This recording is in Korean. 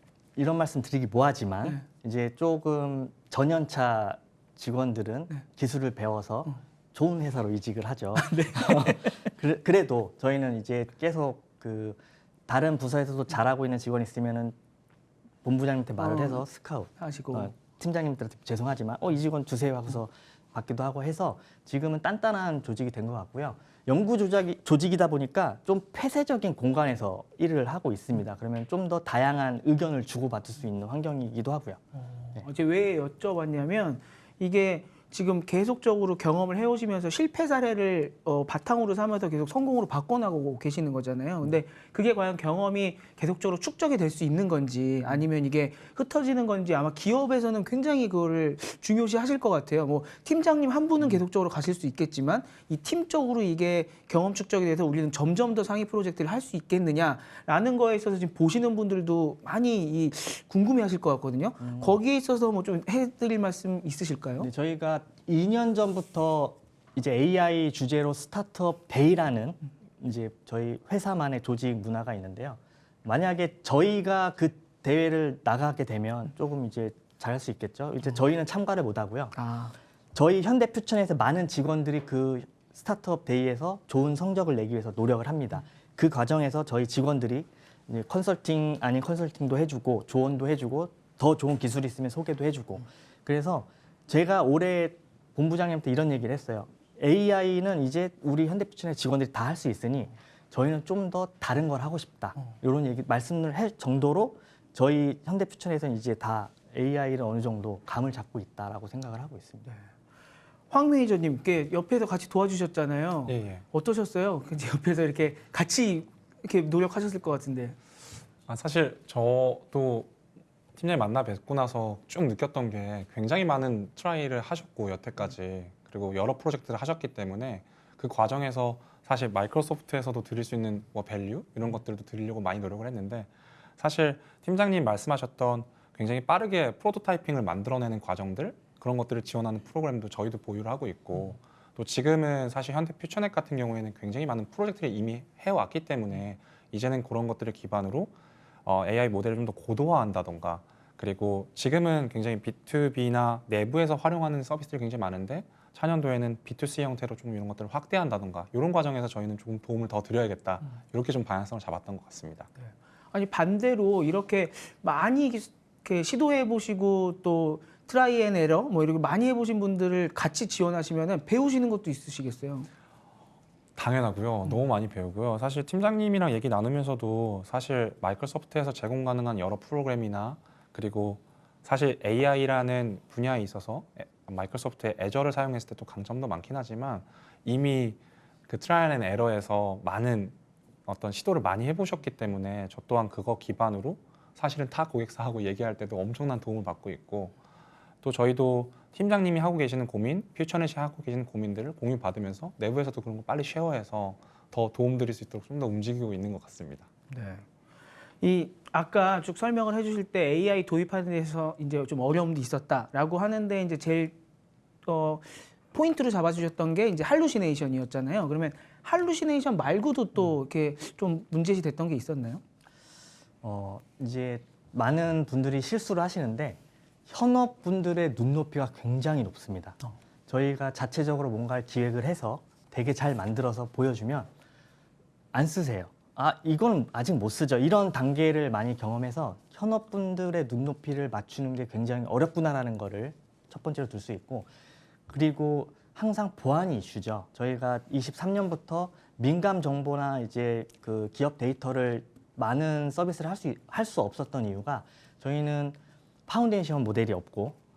이런 말씀 드리기 뭐하지만 네. 이제 조금 전연차 직원들은 네. 기술을 배워서 어. 좋은 회사로 이직을 하죠. 네. 그래, 그래 도 저희는 이제 계속 그 다른 부서에서도 잘하고 있는 직원이 있으면은 본부장님한테 말을 어. 해서 스카웃 하시고. 어, 팀장님들한테 죄송하지만 어 이 직원 주세요 하고서 받기도 하고 해서 지금은 단단한 조직이 된 것 같고요. 연구 조작이, 조직이다 보니까 좀 폐쇄적인 공간에서 일을 하고 있습니다. 그러면 좀 더 다양한 의견을 주고받을 수 있는 환경이기도 하고요. 네. 어제 왜 여쭤봤냐면 이게 지금 계속적으로 경험을 해오시면서 실패 사례를 어, 바탕으로 삼아서 계속 성공으로 바꿔나가고 계시는 거잖아요. 근데 그게 과연 경험이 계속적으로 축적이 될 수 있는 건지 아니면 이게 흩어지는 건지 아마 기업에서는 굉장히 그거를 중요시 하실 것 같아요. 뭐 팀장님 한 분은 계속적으로 가실 수 있겠지만 이 팀적으로 이게 경험 축적이 돼서 우리는 점점 더 상위 프로젝트를 할 수 있겠느냐라는 거에 있어서 지금 보시는 분들도 많이 이 궁금해 하실 것 같거든요. 거기에 있어서 뭐 좀 해드릴 말씀 있으실까요? 네, 저희가 2년 전부터 이제 AI 주제로 스타트업 데이라는 이제 저희 회사만의 조직 문화가 있는데요. 만약에 저희가 그 대회를 나가게 되면 조금 이제 잘할 수 있겠죠. 이제 저희는 참가를 못 하고요. 아, 저희 현대퓨천에서 많은 직원들이 그 스타트업 데이에서 좋은 성적을 내기 위해서 노력을 합니다. 그 과정에서 저희 직원들이 이제 컨설팅 아닌 컨설팅도 해주고 조언도 해주고 더 좋은 기술이 있으면 소개도 해주고 그래서 제가 올해 본부장님한테 이런 얘기를 했어요. AI는 이제 우리 현대퓨천의 직원들이 다 할 수 있으니 저희는 좀 더 다른 걸 하고 싶다. 이런 얘기 말씀을 할 정도로 저희 현대퓨천에서는 이제 다 AI를 어느 정도 감을 잡고 있다라고 생각을 하고 있습니다. 황 매니저님께 옆에서 같이 도와주셨잖아요. 예, 예. 어떠셨어요? 옆에서 이렇게 같이 이렇게 노력하셨을 것 같은데. 아, 사실 저도 팀장님 만나 뵙고 나서 쭉 느꼈던 게 굉장히 많은 트라이를 하셨고 여태까지 그리고 여러 프로젝트를 하셨기 때문에 그 과정에서 사실 마이크로소프트에서도 드릴 수 있는 뭐 밸류 이런 것들도 드리려고 많이 노력을 했는데 사실 팀장님 말씀하셨던 굉장히 빠르게 프로토타이핑을 만들어내는 과정들 그런 것들을 지원하는 프로그램도 저희도 보유를 하고 있고 또 지금은 사실 현대 퓨처넷 같은 경우에는 굉장히 많은 프로젝트를 이미 해왔기 때문에 이제는 그런 것들을 기반으로 어, AI 모델을 좀 더 고도화한다던가. 그리고 지금은 굉장히 B2B나 내부에서 활용하는 서비스들이 굉장히 많은데 차년도에는 B2C 형태로 좀 이런 것들을 확대한다던가. 이런 과정에서 저희는 조금 도움을 더 드려야겠다. 이렇게 좀 방향성을 잡았던 것 같습니다. 아니 반대로 이렇게 많이 이렇게 시도해 보시고 또 트라이 앤 에러 뭐 이렇게 많이 해보신 분들을 같이 지원하시면 배우시는 것도 있으시겠어요. 당연하고요. 너무 많이 배우고요. 사실 팀장님이랑 얘기 나누면서도 사실 마이크로소프트에서 제공 가능한 여러 프로그램이나 그리고 사실 AI라는 분야에 있어서 에- 마이크로소프트의 애저를 사용했을 때 또 강점도 많긴 하지만 이미 그 트라이얼 앤 에러에서 많은 어떤 시도를 많이 해보셨기 때문에 저 또한 그거 기반으로 사실은 타 고객사하고 얘기할 때도 엄청난 도움을 받고 있고 또 저희도 팀장님이 하고 계시는 고민, 퓨처넷이 하고 계시는 고민들을 공유 받으면서 내부에서도 그런 거 빨리 쉐어해서 더 도움 드릴 수 있도록 좀 더 움직이고 있는 것 같습니다. 네. 이 아까 쭉 설명을 해주실 때 AI 도입하는 데서 이제 좀 어려움도 있었다라고 하는데 이제 제일 어, 포인트로 잡아주셨던 게 이제 할루시네이션이었잖아요. 그러면 할루시네이션 말고도 또 이렇게 좀 문제시 됐던 게 있었나요? 어, 이제 많은 분들이 실수를 하시는데 현업 분들의 눈높이가 굉장히 높습니다. 어. 저희가 자체적으로 뭔가를 기획을 해서 되게 잘 만들어서 보여주면 안 쓰세요. 아, 이건 아직 못 쓰죠. 이런 단계를 많이 경험해서 현업 분들의 눈높이를 맞추는 게 굉장히 어렵구나라는 거를 첫 번째로 둘 수 있고 그리고 항상 보안이 이슈죠. 저희가 23년부터 민감 정보나 이제 그 기업 데이터를 많은 서비스를 할 수 할수 없었던 이유가 저희는 파운데이션 모델이 없고